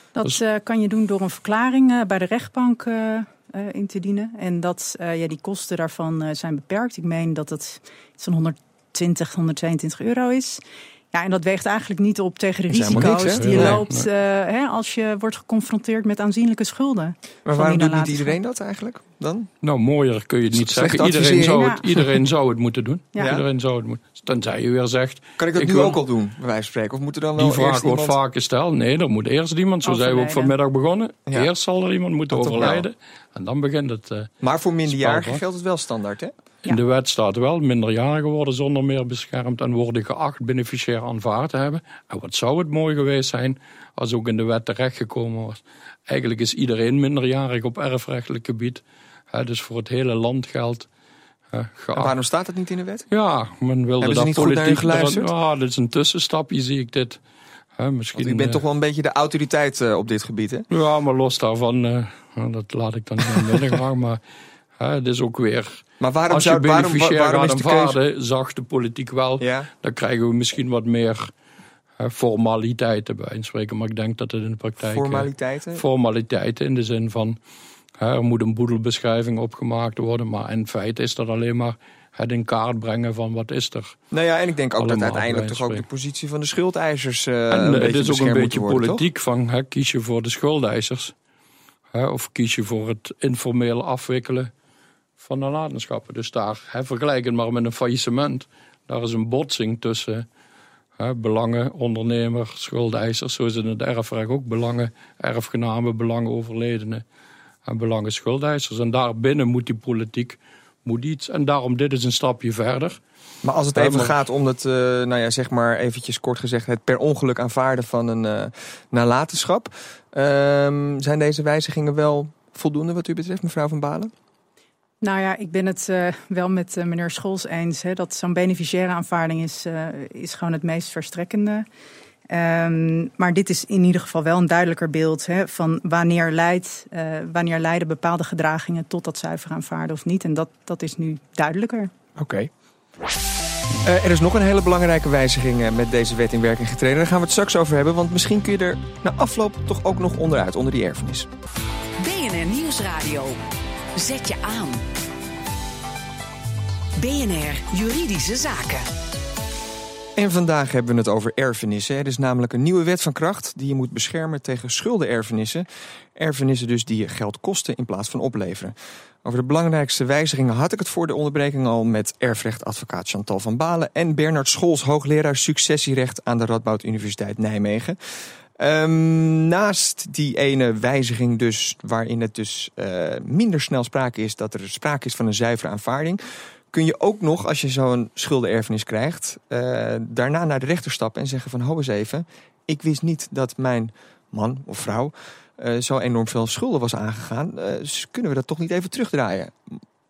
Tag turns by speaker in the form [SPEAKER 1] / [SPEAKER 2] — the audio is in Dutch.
[SPEAKER 1] Dat
[SPEAKER 2] Dus-
[SPEAKER 1] eh, kan je doen door een verklaring eh, bij de rechtbank eh, eh, in te dienen. En dat, eh, ja, die kosten daarvan eh, zijn beperkt. Ik meen dat het zo'n 120, 122 euro is. Ja, en dat weegt eigenlijk niet op tegen de risico's
[SPEAKER 3] niks,
[SPEAKER 1] die je
[SPEAKER 2] Nee,
[SPEAKER 1] loopt eh, hè, als je wordt geconfronteerd met aanzienlijke schulden.
[SPEAKER 3] Maar waarom doet niet iedereen dat eigenlijk dan?
[SPEAKER 2] Nou, mooier kun je het niet zeggen. Iedereen zou, het, iedereen zou het moeten doen.
[SPEAKER 1] Ja.
[SPEAKER 2] Iedereen zou het moeten. Tenzij je weer zegt,
[SPEAKER 3] Kan ik dat
[SPEAKER 2] Ik
[SPEAKER 3] nu
[SPEAKER 2] wil-
[SPEAKER 3] ook al doen, bij wijze van spreken? Of moet er dan wel
[SPEAKER 2] Die vraag
[SPEAKER 3] eerst
[SPEAKER 2] wordt
[SPEAKER 3] iemand...
[SPEAKER 2] vaak gesteld. Nee, er moet eerst iemand, zo zijn we ook vanmiddag begonnen.
[SPEAKER 3] Ja.
[SPEAKER 2] Eerst zal er iemand moeten
[SPEAKER 3] Dat
[SPEAKER 2] overlijden. En dan begint het. eh,
[SPEAKER 3] Maar voor minderjarigen geldt het wel standaard, hè?
[SPEAKER 1] Ja.
[SPEAKER 2] In de wet staat wel, minderjarigen worden zonder meer beschermd en worden geacht beneficiair aanvaard te hebben. En wat zou het mooi geweest zijn als ook in de wet terechtgekomen was. Eigenlijk is iedereen minderjarig op erfrechtelijk gebied. Hè, dus voor het hele land geldt.
[SPEAKER 3] waarom staat dat niet in de wet?
[SPEAKER 2] Ja, men wilde
[SPEAKER 3] Hebben ze
[SPEAKER 2] dat
[SPEAKER 3] niet goed naar
[SPEAKER 2] politiek...
[SPEAKER 3] geluisterd?
[SPEAKER 2] Ja, dit is een tussenstapje, zie ik dit. Hè, misschien,
[SPEAKER 3] Want u bent
[SPEAKER 2] eh,
[SPEAKER 3] toch wel een beetje de autoriteit eh, op dit gebied, hè?
[SPEAKER 2] Ja, maar los daarvan, eh, nou, dat laat ik dan niet aan. Maar het is ook weer...
[SPEAKER 3] Maar waarom,
[SPEAKER 2] Als je
[SPEAKER 3] zou, waarom,
[SPEAKER 2] beneficiair
[SPEAKER 3] waarom
[SPEAKER 2] gaat
[SPEAKER 3] de keuze...
[SPEAKER 2] aanvaarden, zag de politiek wel...
[SPEAKER 3] Ja,
[SPEAKER 2] dan krijgen we misschien wat meer formaliteiten bij inspreken. Maar ik denk dat het in de praktijk... eh,
[SPEAKER 3] formaliteiten.
[SPEAKER 2] formaliteiten in de zin van... er moet een boedelbeschrijving opgemaakt worden. Maar in feite is dat alleen maar het in kaart brengen van wat is er.
[SPEAKER 3] Nou ja, en ik denk ook dat uiteindelijk toch ook de positie van de schuldeisers eh
[SPEAKER 2] en eh, het is ook een beetje
[SPEAKER 3] toch?
[SPEAKER 2] politiek van hè, kies je voor de schuldeisers. Hè, of kies je voor het informeel afwikkelen van nalatenschappen. Dus daar, hè, vergelijk het maar met een faillissement. Daar is een botsing tussen hè, belangen, ondernemer, schuldeisers. Zo is het in het erfrecht ook belangen, erfgenamen, belangen overledenen en belangen schuldeisers. En daarbinnen moet die politiek moet iets. En daarom dit is een stapje verder.
[SPEAKER 3] Maar als het even gaat om het, eh, nou ja, zeg maar eventjes kort gezegd, het per ongeluk aanvaarden van een eh, nalatenschap. ehm, zijn deze wijzigingen wel voldoende wat u betreft, mevrouw Van Balen?
[SPEAKER 1] Nou ja, ik ben het uh, wel met uh, meneer Scholz eens. Hè, dat zo'n beneficiaire aanvaarding is, uh, is gewoon het meest verstrekkende. Um, maar dit is in ieder geval wel een duidelijker beeld hè, van wanneer, leidt, wanneer leiden bepaalde gedragingen tot dat zuiver aanvaarden of niet. En dat, dat is nu duidelijker.
[SPEAKER 3] Oké. Okay. er is nog een hele belangrijke wijziging met deze wet in werking getreden. Daar gaan we het straks over hebben, want misschien kun je er na afloop toch ook nog onderuit, onder die erfenis.
[SPEAKER 4] BNR Nieuwsradio. Zet je aan. BNR Juridische Zaken.
[SPEAKER 3] En vandaag hebben we het over erfenissen. Er is namelijk een nieuwe wet van kracht die je moet beschermen tegen schuldenerfenissen. Erfenissen dus die je geld kosten in plaats van opleveren. Over de belangrijkste wijzigingen had ik het voor de onderbreking al met erfrechtadvocaat Chantal van Balen en Bernard Scholz, hoogleraar successierecht aan de Radboud Universiteit Nijmegen. Um, naast die ene wijziging dus, waarin het dus uh, minder snel sprake is dat er sprake is van een zuivere aanvaarding, kun je ook nog, als je zo'n schuldenerfenis krijgt, uh, daarna naar de rechter stappen en zeggen van hou eens even, ik wist niet dat mijn man of vrouw uh, zo enorm veel schulden was aangegaan. dus kunnen we dat toch niet even terugdraaien?